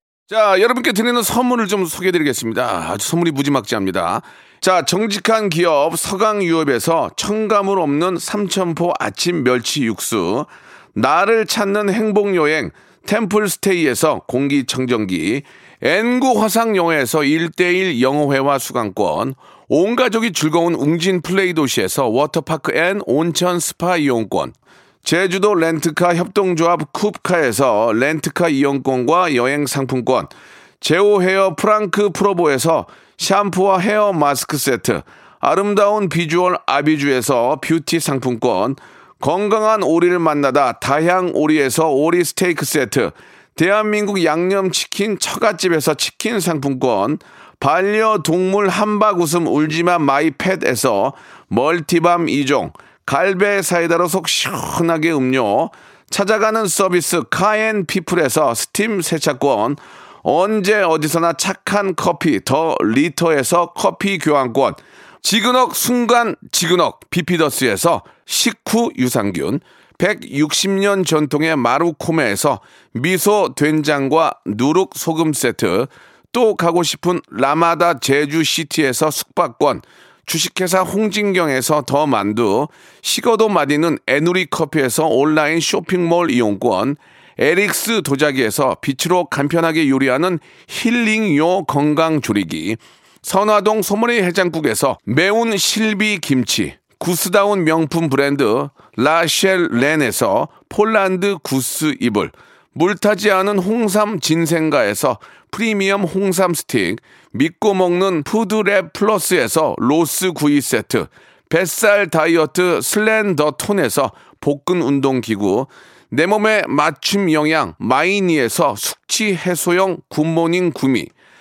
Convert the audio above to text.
자, 여러분께 드리는 선물을 좀 소개해 드리겠습니다. 아주 선물이 무지막지합니다. 자, 정직한 기업 서강유업에서 청가물 없는 삼천포 아침 멸치 육수, 나를 찾는 행복여행 템플스테이에서 공기청정기, N구 화상영어에서 일대일 영어회화 수강권, 온 가족이 즐거운 웅진 플레이 도시에서 워터파크 앤 온천 스파 이용권, 제주도 렌트카 협동조합 쿱카에서 렌트카 이용권과 여행 상품권, 제오 헤어 프랑크 프로보에서 샴푸와 헤어 마스크 세트, 아름다운 비주얼 아비주에서 뷰티 상품권, 건강한 오리를 만나다 다향 오리에서 오리 스테이크 세트, 대한민국 양념치킨 처갓집에서 치킨 상품권, 반려동물 한박 웃음 울지마 마이팻에서 멀티밤 2종, 갈배 사이다로 속 시원하게 음료, 찾아가는 서비스 카엔 피플에서 스팀 세차권, 언제 어디서나 착한 커피 더 리터에서 커피 교환권, 지그넉 순간 지그넉 비피더스에서 식후 유산균, 160년 전통의 마루코메에서 미소 된장과 누룩 소금 세트, 또 가고 싶은 라마다 제주시티에서 숙박권, 주식회사 홍진경에서 더 만두, 식어도 마디는 에누리 커피에서 온라인 쇼핑몰 이용권, 에릭스 도자기에서 빛으로 간편하게 요리하는 힐링요 건강 조리기, 선화동 소머리 해장국에서 매운 실비 김치, 구스다운 명품 브랜드 라쉘 렌에서 폴란드 구스 이불, 물타지 않은 홍삼 진생가에서 프리미엄 홍삼 스틱, 믿고 먹는 푸드랩 플러스에서 로스 구이 세트, 뱃살 다이어트 슬렌더 톤에서 복근 운동 기구, 내 몸에 맞춤 영양 마이니에서 숙취 해소용 굿모닝 구미,